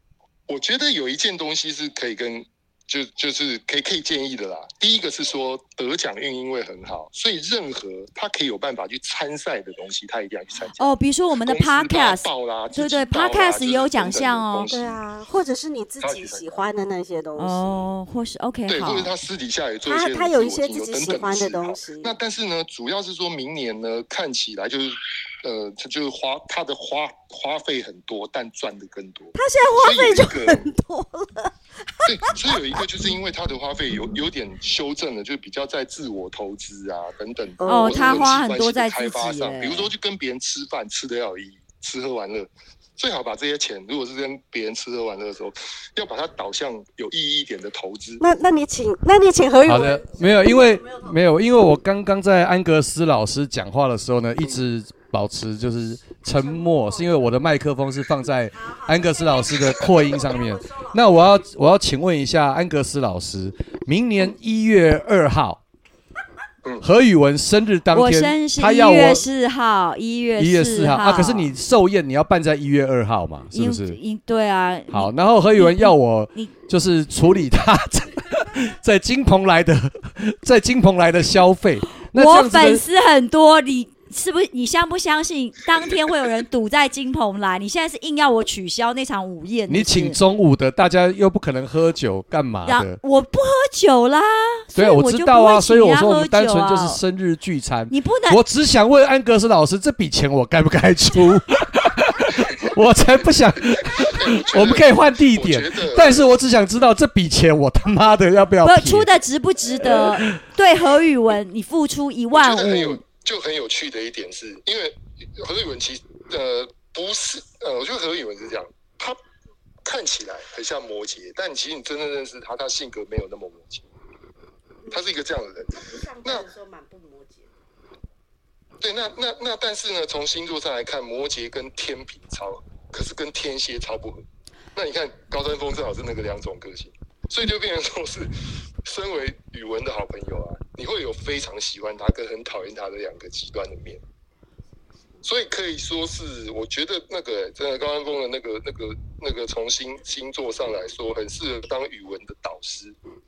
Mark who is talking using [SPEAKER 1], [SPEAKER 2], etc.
[SPEAKER 1] 我觉得有一件东西是可以跟就就是可以可以建议的啦。第一个是说得奖运因为很好，所以任何他可以有办法去参赛的东西，他一定要去参加。
[SPEAKER 2] 哦，比如说我们的
[SPEAKER 1] 公司帮他
[SPEAKER 2] podcast，
[SPEAKER 1] 报啦，
[SPEAKER 2] 对
[SPEAKER 1] 自己
[SPEAKER 2] 对
[SPEAKER 1] 报啦
[SPEAKER 2] podcast
[SPEAKER 1] 就是
[SPEAKER 2] 也有奖
[SPEAKER 1] 等等的
[SPEAKER 2] 项哦
[SPEAKER 1] 东西
[SPEAKER 3] 对啊，或者是你自己喜欢的那些东西。
[SPEAKER 2] 哦，或是 OK
[SPEAKER 1] 对，
[SPEAKER 2] 好
[SPEAKER 1] 或者，他私底下也做一
[SPEAKER 3] 他
[SPEAKER 1] 些
[SPEAKER 3] 他有一
[SPEAKER 1] 自
[SPEAKER 3] 些
[SPEAKER 1] 我
[SPEAKER 3] 自
[SPEAKER 1] 经营
[SPEAKER 3] 己
[SPEAKER 1] 等
[SPEAKER 3] 喜
[SPEAKER 1] 等
[SPEAKER 3] 欢的
[SPEAKER 1] 嗜好
[SPEAKER 3] 东西
[SPEAKER 1] 那但是呢，主要是说明年呢，看起来就是，呃，他就是花他的花花费很多，但赚的更多。
[SPEAKER 3] 他现在花费就
[SPEAKER 1] 所以有一个
[SPEAKER 3] 很多了，
[SPEAKER 1] 对，所以有一个就是因为他的花费有有点修正了，就是比较在自我投资啊等等。
[SPEAKER 3] 哦
[SPEAKER 1] 或者
[SPEAKER 3] 他
[SPEAKER 1] 人际
[SPEAKER 2] 花很
[SPEAKER 1] 关
[SPEAKER 2] 多
[SPEAKER 1] 系的
[SPEAKER 2] 在
[SPEAKER 1] 开
[SPEAKER 2] 自
[SPEAKER 1] 发
[SPEAKER 2] 己
[SPEAKER 1] 上，
[SPEAKER 2] 耶
[SPEAKER 1] 比如说去跟别人吃饭，吃的要有意义，吃喝玩乐。最好把这些钱，如果是跟别人吃喝玩乐的时候，要把它导向有意义一点的投资。
[SPEAKER 3] 那那你请那你请何宇
[SPEAKER 4] 好
[SPEAKER 3] 文
[SPEAKER 4] 的，没有，因为没有，因为我刚刚在安格斯老师讲话的时候呢，一直保持就是沉默，是因为我的麦克风是放在安格斯老师的扩音上面。那我要我要请问一下安格斯老师，明年一月二号
[SPEAKER 1] 嗯，
[SPEAKER 4] 何宇文生日当
[SPEAKER 2] 我生
[SPEAKER 4] 天
[SPEAKER 2] 日，是
[SPEAKER 4] 他
[SPEAKER 2] 一
[SPEAKER 4] 要我
[SPEAKER 2] 月四号，一月
[SPEAKER 4] 一月四
[SPEAKER 2] 四
[SPEAKER 4] 号啊，可是你寿宴你要办在一月二号嘛，是不
[SPEAKER 2] 因
[SPEAKER 4] 是？
[SPEAKER 2] 因对啊，你
[SPEAKER 4] 好，然后何宇文要我
[SPEAKER 2] 你
[SPEAKER 4] 就是处理他在 在金鹏来的在金鹏来的消费。那这
[SPEAKER 2] 我
[SPEAKER 4] 样子
[SPEAKER 2] 粉
[SPEAKER 4] 的
[SPEAKER 2] 丝很多，你是不是你相不相信当天会有人堵在金鹏来？你现在是硬要我取消那场午宴，
[SPEAKER 4] 你
[SPEAKER 2] 是不是
[SPEAKER 4] 请中午的，大家又不可能喝酒，干嘛
[SPEAKER 2] 然
[SPEAKER 4] 的？
[SPEAKER 2] 我不喝酒啦，所
[SPEAKER 4] 对
[SPEAKER 2] 以
[SPEAKER 4] 啊，我
[SPEAKER 2] 就
[SPEAKER 4] 知
[SPEAKER 2] 不
[SPEAKER 4] 道啊，
[SPEAKER 2] 会
[SPEAKER 4] 所以
[SPEAKER 2] 请
[SPEAKER 4] 我
[SPEAKER 2] 人家
[SPEAKER 4] 说我们
[SPEAKER 2] 喝
[SPEAKER 4] 单
[SPEAKER 2] 酒
[SPEAKER 4] 纯就是
[SPEAKER 2] 啊
[SPEAKER 4] 生日聚餐。
[SPEAKER 2] 你不能
[SPEAKER 4] 我只想问安格斯老师，这笔钱我该不该出？ 我才不 想，我们可以换地
[SPEAKER 1] 我
[SPEAKER 4] 点
[SPEAKER 1] 觉得，
[SPEAKER 4] 但是我只想知道这笔钱我他妈的要不要
[SPEAKER 2] 不
[SPEAKER 4] 撇
[SPEAKER 2] 出的值不值 得？对何宇文，你付出一
[SPEAKER 1] 我觉
[SPEAKER 2] 万
[SPEAKER 1] 得很有
[SPEAKER 2] 五，
[SPEAKER 1] 就很有趣的一点是，因为何宇文其实呃不是呃，我觉得何宇文是这样，他看起来很像摩羯，但其实你真正认识他，他性格没有那么摩羯，他是一个这样的人。那对，那那那，但是呢，从星座上来看，摩羯跟天平超合，可是跟天蝎超不合。那你看高山峰正好是那个两种个性，所以就变成说是，身为宇文的好朋友啊，你会有非常喜欢他跟很讨厌他的两个极端的面。所以可以说是，我觉得那个真的高山峰的那个那个那个从星星座上来说，很适合当语文的导师，